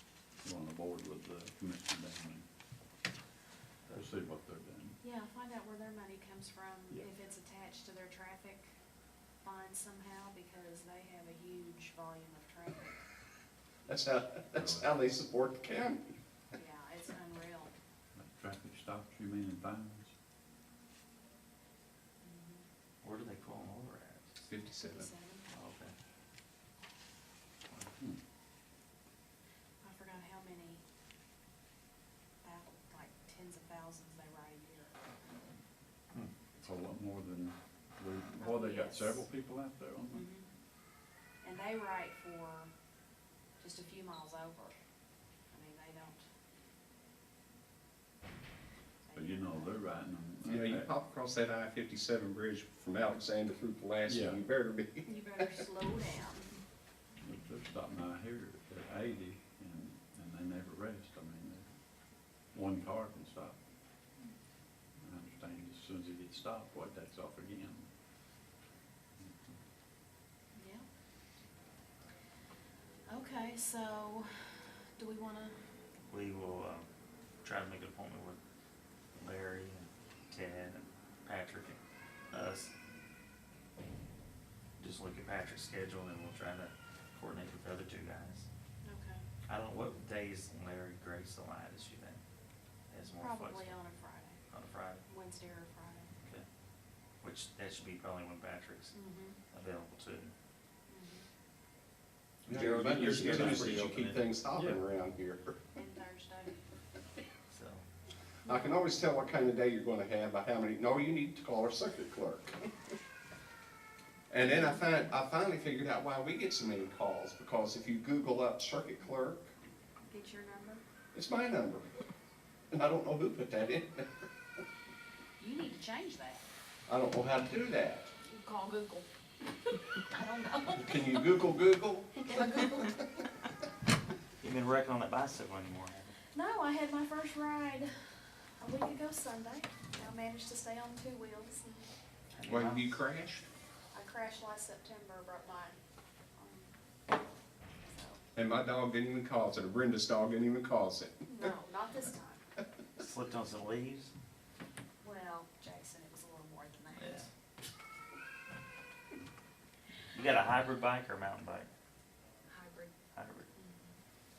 board with uh, Commissioner Damon. We'll see what they're doing. Yeah, find out where their money comes from, Yeah. if it's attached to their traffic fine somehow, because they have a huge volume of traffic. That's how, that's Uh, how they support the county. Yeah, it's unreal. Like traffic stops, you mean, and fines? Where do they pull them over at? Fifty-seven. Fifty-seven. Oh, Okay. Hmm. I forgot how many, thou- like tens of thousands they write a year. Hmm. It's a lot more than, we- well, they got Yes. several people out there on them. Mhm. And they write for just a few miles over. I mean, they don't. they But you don't- know, they're riding them. You know, you pop across that I fifty-seven bridge from Alexander through Pulaski, Yeah. you better be. You better slow down. If They're stopping out here at eighty and, and they never rest. I mean, they- one car can stop. I understand as soon as it gets stopped, what, that's off again. Yeah. Okay, so, do we wanna, We will, um, try to make an appointment with Larry and Ted and Patrick and us. Just look at Patrick's schedule and then we'll try to coordinate with the other two guys. okay, I don't, know what days Larry Grace allowed is she then? Has more probably flexible on a Friday, on a Friday, Wednesday or Friday. okay? Which, that should be probably when Patrick's Mm-hmm, available too. mm-hmm. Gerald, you're you're- you're good pretty you open keep then. things hopping Yeah. around here. And Thursday. So, I can always tell what kind of day you're gonna have by how many, no, you need to call our circuit clerk. And then I find, I finally figured out why we get so many calls, because if you Google up circuit clerk, Get your number. it's my number. And I don't know who put that in. You need to change that. I don't know how to do that. You Call Google. I don't know. Can you Google Google? you've been wrecking on that bicycle anymore, have No, I had my first ride a week ago Sunday. I managed to stay on two wheels. and you? Well, you crashed? I crashed last September, broke mine. Um, so, And my dog didn't even cause it, or Brenda's dog didn't even cause it. No, not this time. Slipped on some leaves? Well, Jason, it was a little more than Yeah. that. You got a hybrid bike or a mountain bike? Hybrid. Hybrid.